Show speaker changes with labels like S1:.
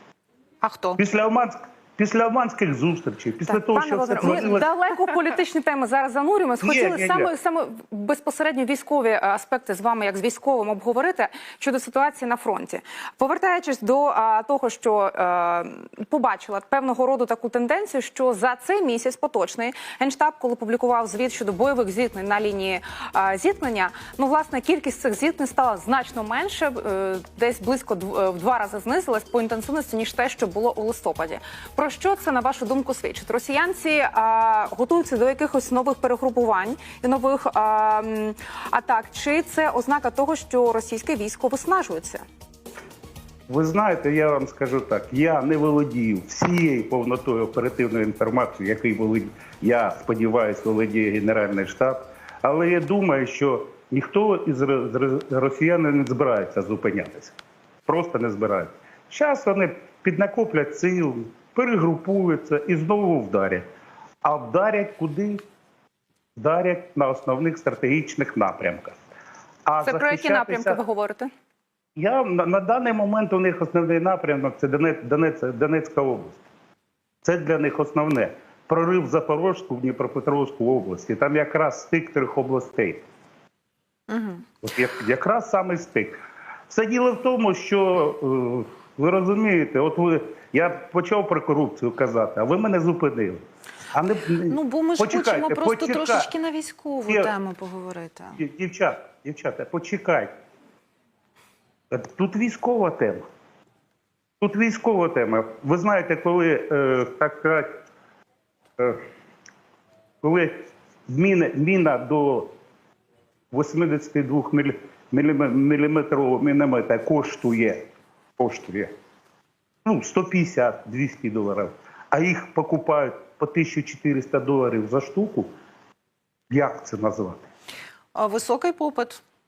S1: А хто?
S2: Після Оманськ, після Оманських зустрічей, після
S3: Так,
S2: того, що все
S3: Володимире, далеко політичні теми зараз занурюємось.
S2: Ні,
S3: Хотіли
S2: ні, ні.
S3: саме саме безпосередньо військові е, аспекти з вами, як з військовим, обговорити щодо ситуації на фронті. Повертаючись до а, того, що е, побачила певного роду таку тенденцію, що за цей місяць поточний генштаб, коли публікував звіт щодо бойових зіткнень на лінії е, зіткнення, ну власне кількість цих зіткнень стала значно менше, е, десь близько е, в два рази знизилась по інтенсивності ніж те, що було у листопаді. Про що це на вашу думку свідчить? Росіянці а, готуються до якихось нових перегрупувань і нових а, атак. Чи це ознака того, що російське військо виснажується?
S2: Ви знаєте, я вам скажу так: я не володію всією повнотою оперативної інформації, який володіє, я сподіваюся, володіє Генеральний штаб. Але я думаю, що ніхто із ро- росіян не збирається зупинятися. Просто не збирається. Зараз вони піднакоплять сил, перегрупуються і знову вдарять. А вдарять куди? Вдарять на основних стратегічних напрямках. А
S3: Це про які напрямки ви говорите?
S2: я на, на даний момент у них основний напрямок це Донець, Донець, Донецька область. Це для них основне. прорив Запорожську в Дніпропетровську області. Там якраз стик трьох областей. От як, якраз саме стик. Все діло в тому, що е, ви розумієте, от ви я почав про корупцію казати, а ви мене зупинили. А не
S1: Ну бо ми ж
S2: Почекайте,
S1: хочемо просто
S2: почекайте.
S1: трошечки на військову
S2: Є-
S1: тему поговорити.
S2: Дівчата, дівчата, почекайте. Тут військова тема. Тут військова тема. Ви знаєте, коли е, так сказати, е, коли міна, міна до 82 міліметрового міномета коштує, коштує ну, 150-200 доларів, а їх покупають по 1400 доларів за штуку, як це назвати?
S1: А високий попит. Так